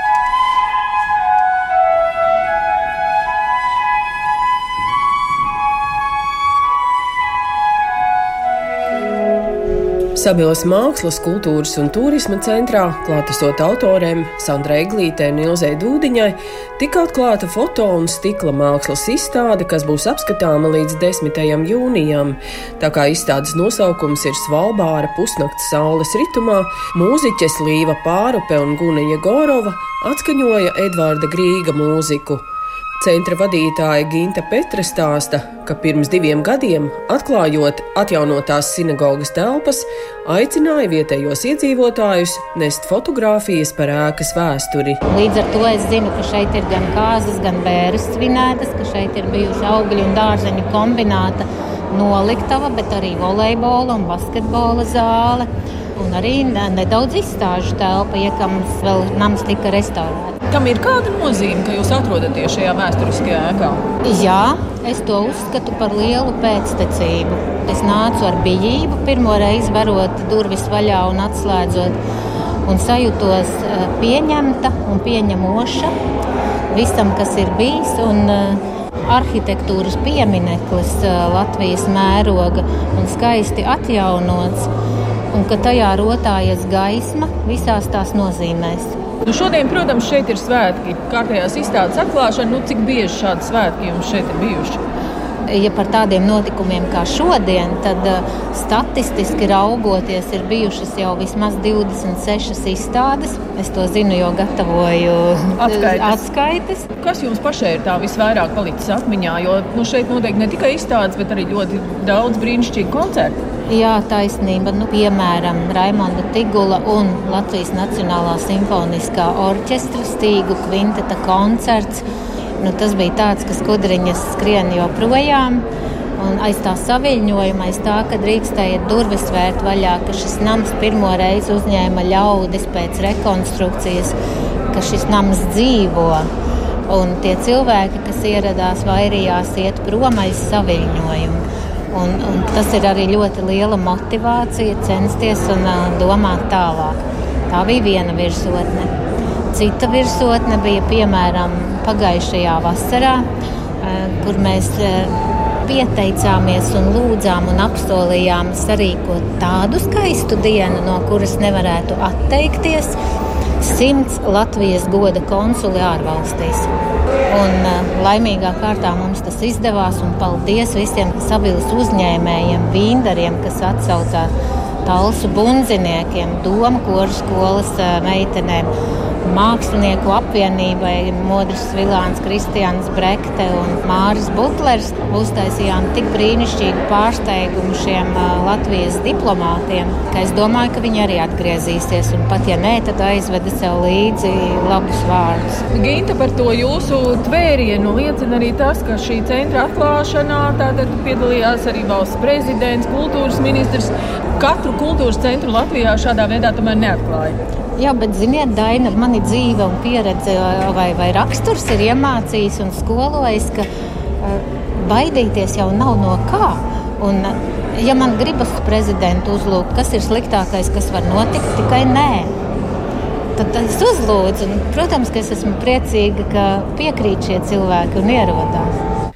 Sabilas mākslas, kultūras un turisma centrā, klātesot autoriem Sandrai Glītē un Ilzai Dūdiņai, tika atklāta foto un stikla mākslas izstāde, kas būs apskatāma līdz 10. jūnijam. Tā kā izstādes nosaukums ir Svalbāra pusnakts saules ritumā, mūziķes Līva Pārupe un Guna Jegorova atskaņoja Edvarda Grīga mūziku. Centra vadītāja Ginta Petra stāsta, ka pirms diviem gadiem, atklājot atjaunotās sinagogas telpas, aicināja vietējos iedzīvotājus nest fotogrāfijas par ēkas vēsturi. Līdz ar to es zinu, ka šeit ir gan kāzas, gan bērres svinētas, ka šeit ir bijuši augļu un dārzeņu kombināta noliktava, bet arī volejbola un basketbola zāle. Un arī nedaudz izstāžu telpa, ja kams vēl nams tika restaurēts. Tam ir kāda nozīme, ka jūs atrodaties šajā vēsturiskajā ēkā? Jā, es to uzskatu par lielu pēctecību. Es nācu ar bijību, pirmo reizi varot durvis vaļā un atslēdzot, un sajūtos eh, pieņemta un pieņemoša visam, kas ir bijis. Un, uh, arhitektūras piemineklis Latvijas mēroga un skaisti atjaunots, un ka tajā rotājas gaisma visās tās nozīmēs. Nu šodien, protams, šeit ir svētki. Kārtējās izstādes atklāšana, nu, cik bieži šādi svētki jums šeit ir bijuši? Ja par tādiem notikumiem kā šodien, tad uh, statistiski raugoties, ir bijušas jau vismaz 26 izstādes. Es to zinu, jo gatavoju atskaites. atskaites. Kas jums pašai ir tā visvairāk palicis atmiņā? Jo nu, šeit notiek ne tikai izstādes, bet arī ļoti daudz brīnišķīgu koncertu. Jā, taisnība. Nu, piemēram, Raimonda Tigula un Latvijas Nacionālā simfoniskā orķestra stīgu kvinteta koncerts Nu, tas bija tāds, ka skudriņas skrien joprojām. Un aiz tā saviņojuma, aiz tā, ka drīkstēja durvis vērt vaļā, ka šis nams pirmo reizi uzņēma ļaudis pēc rekonstrukcijas, ka šis nams dzīvo. Un tie cilvēki, kas ieradās, vairījās iet prom aiz saviņojumu. Un, un tas ir arī ļoti liela motivācija censties un uh, domāt tālāk. Tā bija viena virsotne. Cita virsotne bija piemēram pagājušajā vasarā, eh, kur mēs eh, pieteicāmies un lūdzām un apsolījām sarīkot tādu skaistu dienu, no kuras nevarētu atteikties. Simts Latvijas goda konsuli ārvalstīs. Un, uh, laimīgā kārtā mums tas izdevās. Paldies visiem sabiedrības uzņēmējiem, vīndariem, kas atsaucās talsu bundziniekiem, domu koru skolas meitenēm mākslinieku apvienībai Modris Vilāns, Kristians Brekte un Māris Butlers uztaisījām tik brīnišķīgu pārsteigumu šiem Latvijas diplomātiem, ka es domāju, ka viņi arī atgriezīsies. Un pat ja nē, tad aizveda sev līdzi labus vārdus. Ginta par to jūsu tvērienu liecina arī tas, ka šī centra atklāšanā piedalījās arī valsts prezidents, kultūras ministrs. Katru kultūras centru Latvijā šādā veidā tomēr neatklāja. Jā, bet, ziniet, Daina, mani dzīve un pieredze vai, vai raksturs ir iemācījis un skolojis, ka baidīties jau nav no kā. Un, ja man gribas prezidentu uzlūgt, kas ir sliktākais, kas var notikt, tikai nē. Tad, tad es uzlūdzu, un, protams, ka es esmu priecīga, ka piekrīt šie cilvēki un ierodās.